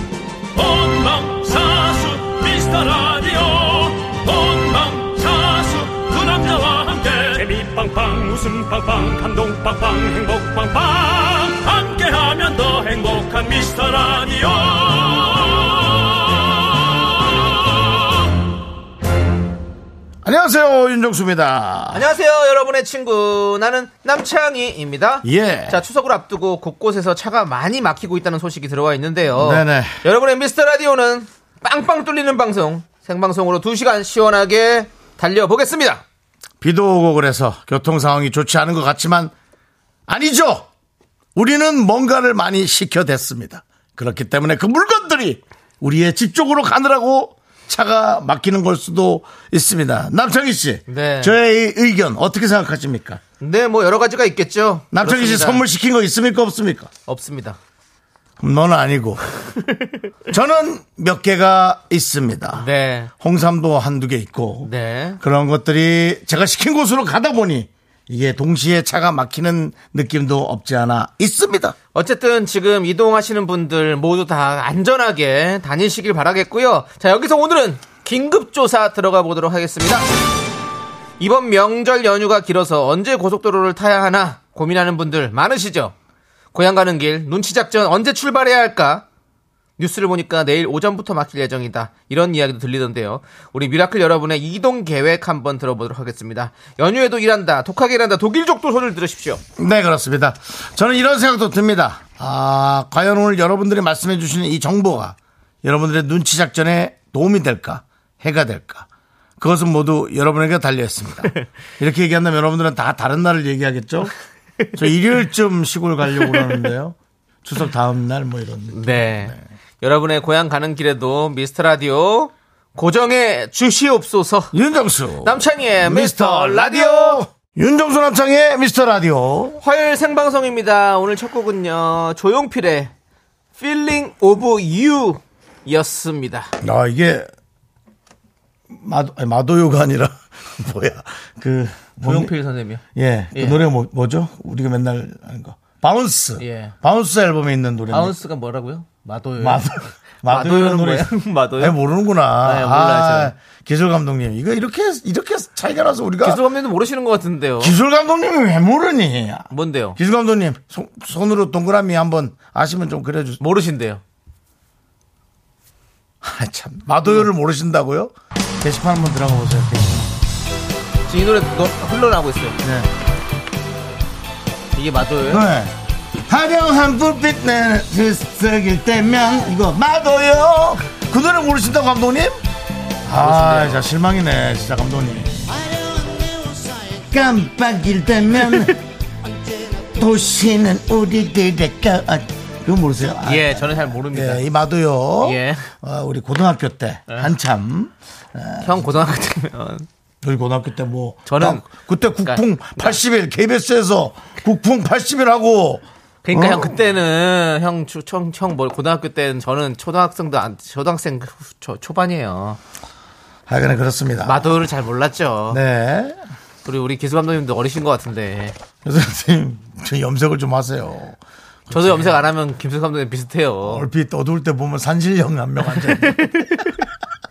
본방사수 미스터 라디오 본방사수 그 남자와 함께 재미 빵빵 웃음 빵빵 감동 빵빵 행복 빵빵 아, 함께하면 더 행복한 미스터 라디오 안녕하세요 윤정수입니다. 안녕하세요, 여러분의 친구. 나는 남창희입니다. 예. 자, 추석을 앞두고 곳곳에서 차가 많이 막히고 있다는 소식이 들어와 있는데요. 네네. 여러분의 미스터 라디오는 빵빵 뚫리는 방송, 생방송으로 2시간 시원하게 달려보겠습니다. 비도 오고 그래서 교통 상황이 좋지 않은 것 같지만 아니죠. 우리는 뭔가를 많이 시켜댔습니다. 그렇기 때문에 그 물건들이 우리의 집 쪽으로 가느라고 차가 막히는 걸 수도 있습니다. 남창희 씨, 네. 저의 이 의견 어떻게 생각하십니까? 네, 뭐 여러 가지가 있겠죠. 남창희 씨 그렇습니다. 선물 시킨 거 있습니까 없습니까? 없습니다. 넌 아니고 저는 몇 개가 있습니다. 네. 홍삼도 한두 개 있고 네. 그런 것들이 제가 시킨 곳으로 가다 보니 이게 동시에 차가 막히는 느낌도 없지 않아 있습니다. 어쨌든 지금 이동하시는 분들 모두 다 안전하게 다니시길 바라겠고요. 자, 여기서 오늘은 긴급조사 들어가 보도록 하겠습니다. 이번 명절 연휴가 길어서 언제 고속도로를 타야 하나 고민하는 분들 많으시죠? 고향 가는 길, 눈치작전 언제 출발해야 할까? 뉴스를 보니까 내일 오전부터 막힐 예정이다. 이런 이야기도 들리던데요. 우리 미라클 여러분의 이동 계획 한번 들어보도록 하겠습니다. 연휴에도 일한다, 독하게 일한다, 독일족도 소리를 들으십시오. 네 그렇습니다. 저는 이런 생각도 듭니다. 아 과연 오늘 여러분들이 말씀해 주시는 이 정보가 여러분들의 눈치 작전에 도움이 될까 해가 될까 그것은 모두 여러분에게 달려 있습니다. 이렇게 얘기한다면 여러분들은 다 다른 날을 얘기하겠죠? 저 일요일쯤 시골 가려고 하는데요. 추석 다음 날 뭐 이런 느낌. 네. 여러분의 고향 가는 길에도 미스터 라디오 고정해 주시옵소서. 윤정수 남창희의 미스터 라디오 윤정수 남창의 미스터 라디오 화요일 생방송입니다. 오늘 첫 곡은요. 조용필의 Feeling of You 였습니다. 아 이게 마도 아니, 마도요가 아니라 뭐야 그 조용필 선생님이요. 예그 예. 노래 뭐, 뭐죠 우리가 맨날 하는 거 바운스 예. 바운스 앨범에 있는 노래 바운스가 뭐라고요? 마도요. 마도 마도요는 마도요는 노래 뭐예요? 마도요? 아니, 모르는구나 네, 몰라요, 아, 기술 감독님 이거 이렇게 이렇게 차이가 나서 우리가 아, 기술 감독님도 모르시는 것 같은데요. 기술 감독님이 왜 모르니 뭔데요? 기술 감독님 손, 손으로 동그라미 한번 아시면 좀 그려주세요. 모르신대요. 아, 참. 마도요를 모르신다고요? 게시판 한번 들어가 보세요. 게시판. 지금 이 노래 노- 흘러나오고 있어요. 네. 이게 마도요? 네. 화려한 불빛 내는 들썩일 때면 이거 마도요. 그 노래 모르신다고 감독님? 아, 자 실망이네, 진짜 감독님. 깜빡일 때면 도시는 우리들의 것. 그거 모르세요? 아, 예, 저는 잘 모릅니다. 예, 이 마도요. 예. 어, 우리 고등학교 때 한참 형 고등학교 때면 저희 고등학교 때 뭐 저는- 그러니까 그때 국풍 80일 KBS에서 국풍 80일 하고 그러니까 어? 형 그때는 형형형뭐 고등학교 때는 저는 초등학생도 안 초등학생 그 후- 초, 초반이에요. 하여간에 그렇습니다. 마도를 잘 몰랐죠. 네. 우리 우리 기수 감독님도 어리신 것 같은데. 그래서 선생님 저 염색을 좀 하세요. 저도 염색 안 하면 김수 감독님 비슷해요. 얼핏 어두울 때 보면 산신령 한 명 앉아. 있네.